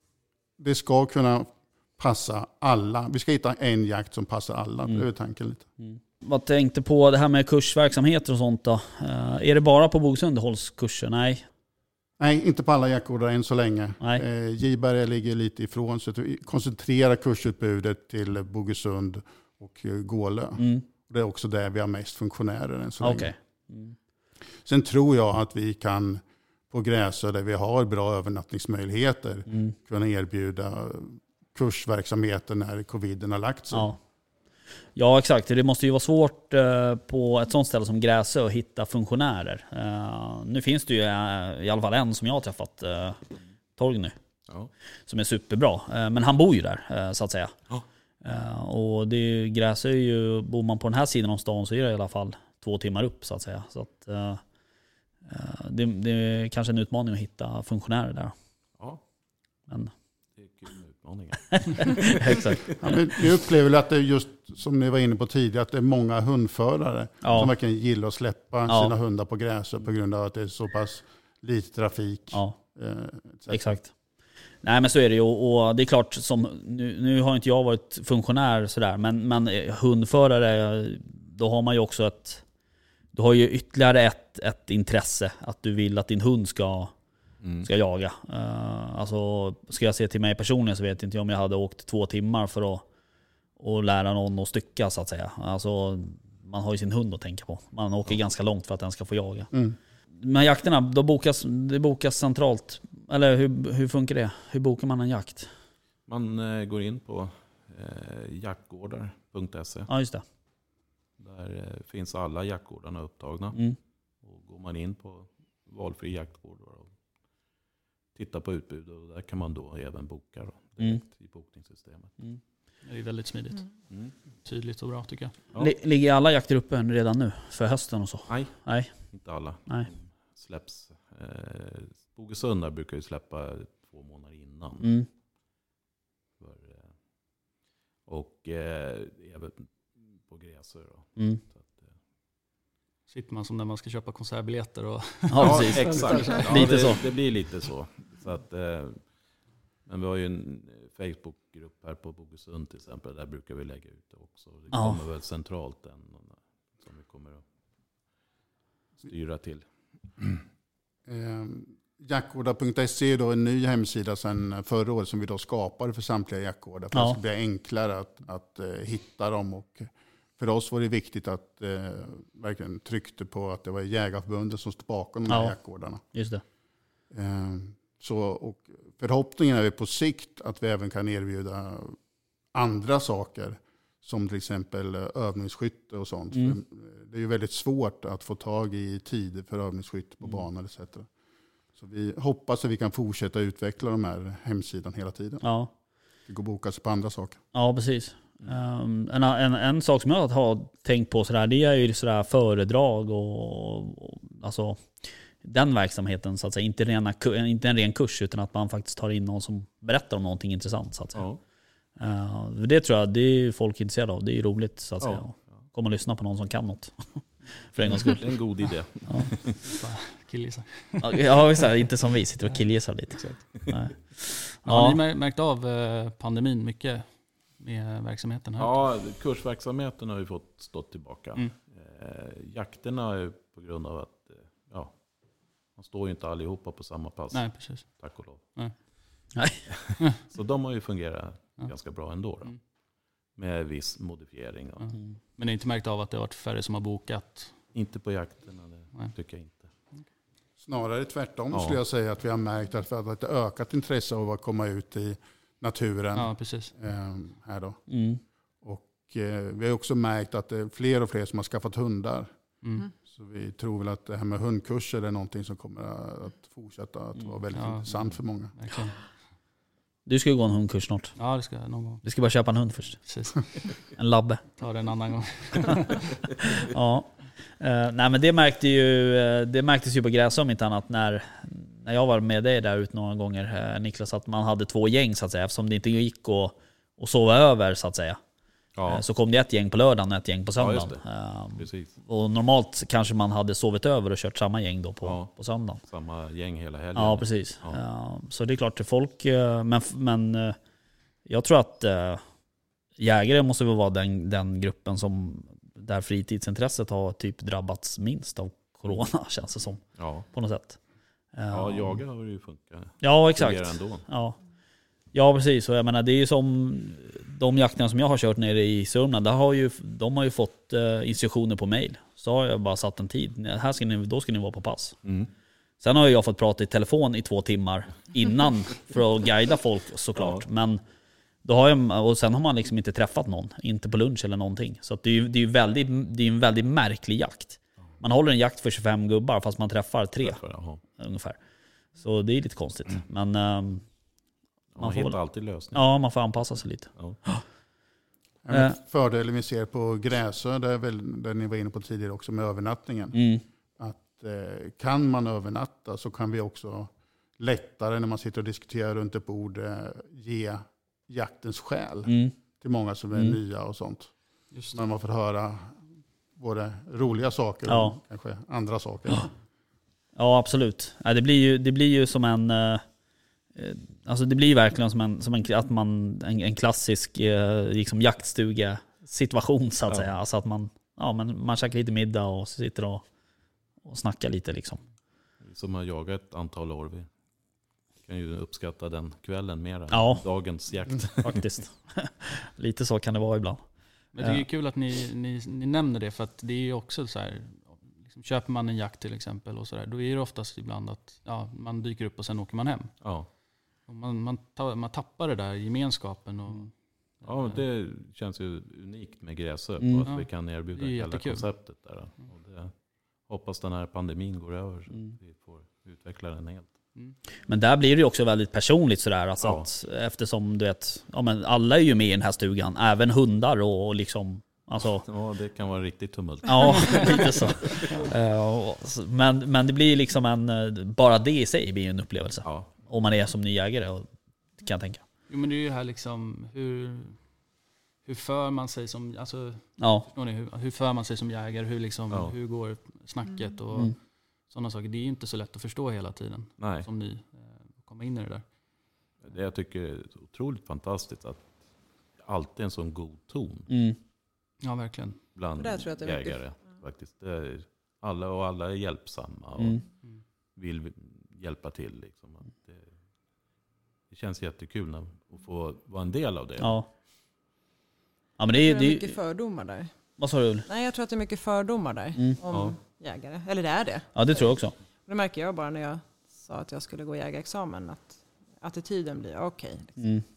det ska kunna passa alla. Vi ska hitta en jakt som passar alla. Mm. Det är tanken lite. Vad tänkte på det här med kursverksamheter och sånt då? Eh, är det bara på Bogs underhållskurser? Nej. Nej, inte på alla jaktgårdar än så länge. Nej. Eh, Giberga ligger lite ifrån så att vi koncentrerar kursutbudet till Bogesund och eh, Gålö. Mm. Det är också där vi har mest funktionärer än så Okej. länge. Mm. Sen tror jag att vi kan på Gräsö där vi har bra övernattningsmöjligheter Mm. kunna erbjuda kursverksamheter när coviden har Alltså. lagt sig. Ja. ja, exakt. Det måste ju vara svårt eh, på ett sånt ställe som Gräsö att hitta funktionärer. Eh, Nu finns det ju eh, i alla fall en som jag har träffat, eh, Torgny, Ja. som är superbra. Eh, Men han bor ju där, eh, så att säga. Ja. Eh, Och det är ju, Gräsö är ju, bor man på den här sidan om stan så är det i alla fall två timmar upp, så att säga. Så att, eh, eh, det, det är kanske en utmaning att hitta funktionärer där. ja, Men, det är kul med utmaningar. exakt. Ja, men jag upplever att det är just som ni var inne på tidigare, att det är många hundförare Ja. som verkligen gillar att släppa Ja. sina hundar på Gräsö på grund av att det är så pass lite trafik. Ja. eh, etc. Exakt. Nej men så är det ju. Och det är klart, som, nu, nu har inte jag varit funktionär sådär, men, men eh, hundförare, då har man ju också ett... Du har ju ytterligare ett, ett intresse, att du vill att din hund ska, Mm. ska jaga. Uh, alltså, ska jag se till mig personligen så vet inte jag om jag hade åkt två timmar för att och lära någon att stycka så att säga. Alltså, man har ju sin hund att tänka på. Man åker ganska långt för att den ska få jaga. Mm. Men jakterna, då bokas, det bokas centralt? Eller hur, hur funkar det? Hur bokar man en jakt? Man eh, går in på eh, jaktgårdar.se. Ja, just det. Där eh, finns alla jaktgårdarna upptagna. Mm. Och går man in på valfri jaktgård och tittar på utbudet. Och där kan man då även boka då, direkt i bokningssystemet. Mm. Det är väldigt smidigt. Mm. Tydligt och bra tycker jag. Ja. Li- Ligger alla jakter uppe redan nu? För hösten och så? Nej. Nej. Inte alla. Nej. som Släpps. Eh, Bogesund där brukar ju släppa två månader innan. Mm. För, eh, och eh, även på Gräsö då. Mm. Så att, eh, Sitter man som när man ska köpa konsertbiljetter och Ja, precis. Exakt. Ja, Lite det, så. Det blir lite så. så att, eh, men vi har ju en Facebookgrupp här på Bogesund till exempel. Där brukar vi lägga ut det också. Det Ja. kommer väl centralt den som vi kommer att styra till. Eh, Jaktgårdar.se är då en ny hemsida sedan förra året som vi då skapade för samtliga jaktgårdar. För Ja. att det ska bli enklare att, att eh, hitta dem. Och för oss var det viktigt att eh, verkligen tryckte på att det var Jägarförbundet som stod bakom de här Ja. jaktgårdarna. Just det. Eh, så, och förhoppningen är ju på sikt att vi även kan erbjuda andra saker. Som till exempel eh, övningsskytte och sånt. Mm. För, eh, Det är ju väldigt svårt att få tag i tider för övningsskytte på Mm. banan etc. Så vi hoppas att vi kan fortsätta utveckla de här hemsidan hela tiden. Ja. Det går att boka sig på andra saker. Ja, precis. Ehm, en, en, en sak som jag har tänkt på sådär, det är ju sådär föredrag och, och alltså, den verksamheten. Så att säga. Inte, rena, ku- inte en ren kurs utan att man faktiskt tar in någon som berättar om någonting intressant. Så att säga. Ja. Ehm, det tror jag det är ju folk intresserade av. Det är ju roligt så att Ja. säga. Komma och lyssna på någon som kan något. För en gångs skull. Det är en god idé. killisar. Ja, exakt. Inte som vi sitter och killgissar lite. Nej. Har Ja. ni mär- märkt av eh, pandemin mycket med verksamheten här? Ja, kursverksamheten har ju fått stå tillbaka. Mm. Eh, jakterna är ju på grund av att eh, ja, man står ju inte allihopa på samma pass, Nej, precis. tack och lov. Nej. Nej. Så de har ju fungerat Ja. ganska bra ändå. Då. Mm. Med viss modifiering. Då. Ja. Men ni har inte märkt av att det har varit färre som har bokat? Inte på jakterna, det Nej. tycker jag inte. Snarare tvärtom Ja. skulle jag säga att vi har märkt att vi har ett ökat intresse av att komma ut i naturen. Ja, precis. ehm, här då. Mm. Och, eh, vi har också märkt att det är fler och fler som har skaffat hundar. Mm. Mm. Så vi tror väl att det här med hundkurser är någonting som kommer att fortsätta att vara väldigt Mm. Ja. intressant för många. Verkligen. Du ska ju gå en hundkurs snart. Ja, det ska jag någon gång. Du ska bara köpa en hund först. Precis. En labbe. Ta det en annan gång. Ja. Eh, nej men det, märkte ju, eh, det märktes ju på Gräsö om inte annat när, när jag var med dig där ute några gånger eh, Niklas, att man hade två gäng så att säga eftersom det inte gick att, att sova över så att säga. Ja, Eh, Så kom det ett gäng på lördagen och ett gäng på Ja, just söndagen. Ehm, precis. och normalt kanske man hade sovit över och kört samma gäng då på, Ja. på söndagen. Samma gäng hela helgen. Ja, precis. Ja. Ehm, Så det är klart, att folk... eh, Men, men eh, jag tror att eh, jägare måste väl vara den, den gruppen som där fritidsintresset har typ drabbats minst av corona, känns det som. Ja, På något sätt. Ehm, ja jaga har det ju funkat. Ja, Exakt. exakt. Ändå. Ja. ja, precis. Och jag menar, det är ju som de jakterna som jag har kört nere i Sörmland. Där har ju, de har ju fått eh, instruktioner på mail. Så har jag bara satt en tid. Här ska ni, då ska ni vara på pass. Mm. Sen har jag fått prata i telefon i två timmar innan för att guida folk såklart. Men då har jag, och sen har man liksom inte träffat någon, inte på lunch eller någonting. Så att det är ju det är ju väldigt, det är en väldigt märklig jakt. Man håller en jakt för 25 gubbar fast man träffar tre Därför, jaha. ungefär. Så det är lite konstigt. Men ehm, Man Ja, man får hittar väl- alltid lösningar. ja, man får anpassa sig lite. Ja. Ja, men Eh. Fördelen vi ser på Gräsö, där, väl, där ni var inne på tidigare också med övernattningen. Mm. Att, eh, kan man övernatta så kan vi också lättare när man sitter och diskuterar runt ett bord eh, ge jaktens skäl Mm. till många som är Mm. nya och sånt. Just När man får höra både roliga saker och Ja. kanske andra saker. Ja, absolut. Ja, det, blir ju, det blir ju som en... eh, eh, Alltså det blir ju verkligen som en, som en, att man, en, en klassisk eh, liksom jaktstuga-situation så att Ja. säga. Alltså att man, ja, men man käkar lite middag och sitter och, och snackar lite liksom. Som har jagat ett antal år. Vi kan ju uppskatta den kvällen mer än Ja. Mm. dagens jakt. Faktiskt. lite så kan det vara ibland. Men jag tycker det är kul att ni, ni, ni nämner det för att det är ju också så här, liksom, köper man en jakt till exempel och så där, då är det oftast ibland att ja, man dyker upp och sen åker man hem. Ja. Och man, man, ta, man tappar det där gemenskapen. Och, Ja, men det känns ju unikt med Gräsö, på Mm. att Ja. vi kan erbjuda Det är ju hela jättekul. konceptet där. Och det, hoppas den här pandemin går över så att vi får utveckla den helt. Men där blir det ju också väldigt personligt sådär. Alltså Ja. att, eftersom du vet, ja, men alla är ju med i den här stugan. Även hundar och, och liksom... Alltså, Ja, det kan vara riktigt tumult. Ja, lite så. Eh, och så- Men, men det blir liksom en, eh, bara det i sig blir ju en upplevelse. Ja, Om man är som ny jägare, och- kan jag tänka. Jo men det är ju det här liksom, hur, hur för man sig som, alltså, Ja, förstår ni, hur, hur för man sig som jägare? Hur, liksom, Ja. hur går snacket och Mm. sådana saker? Det är ju inte så lätt att förstå hela tiden nej. som ny. eh, Komma in i det där. Det jag tycker är otroligt fantastiskt att alltid en sån god ton mm, Ja verkligen. bland Det där tror jag att det är viktigt. jägare. Faktiskt. Det är, alla och alla är hjälpsamma och mm, Mm. vill hjälpa till. Liksom. Att Det, det känns jättekul när, att få vara en del av det. ja. Ja men det Det är är mycket ju... fördomar där. Vad sa du? Ulf? Nej, jag tror att det är mycket fördomar där Mm. om jägare. Eller det är det. Ja det tror jag också. Det märker jag bara när jag sa att jag skulle gå jägarexamen. Att attityden blir okej. Mm.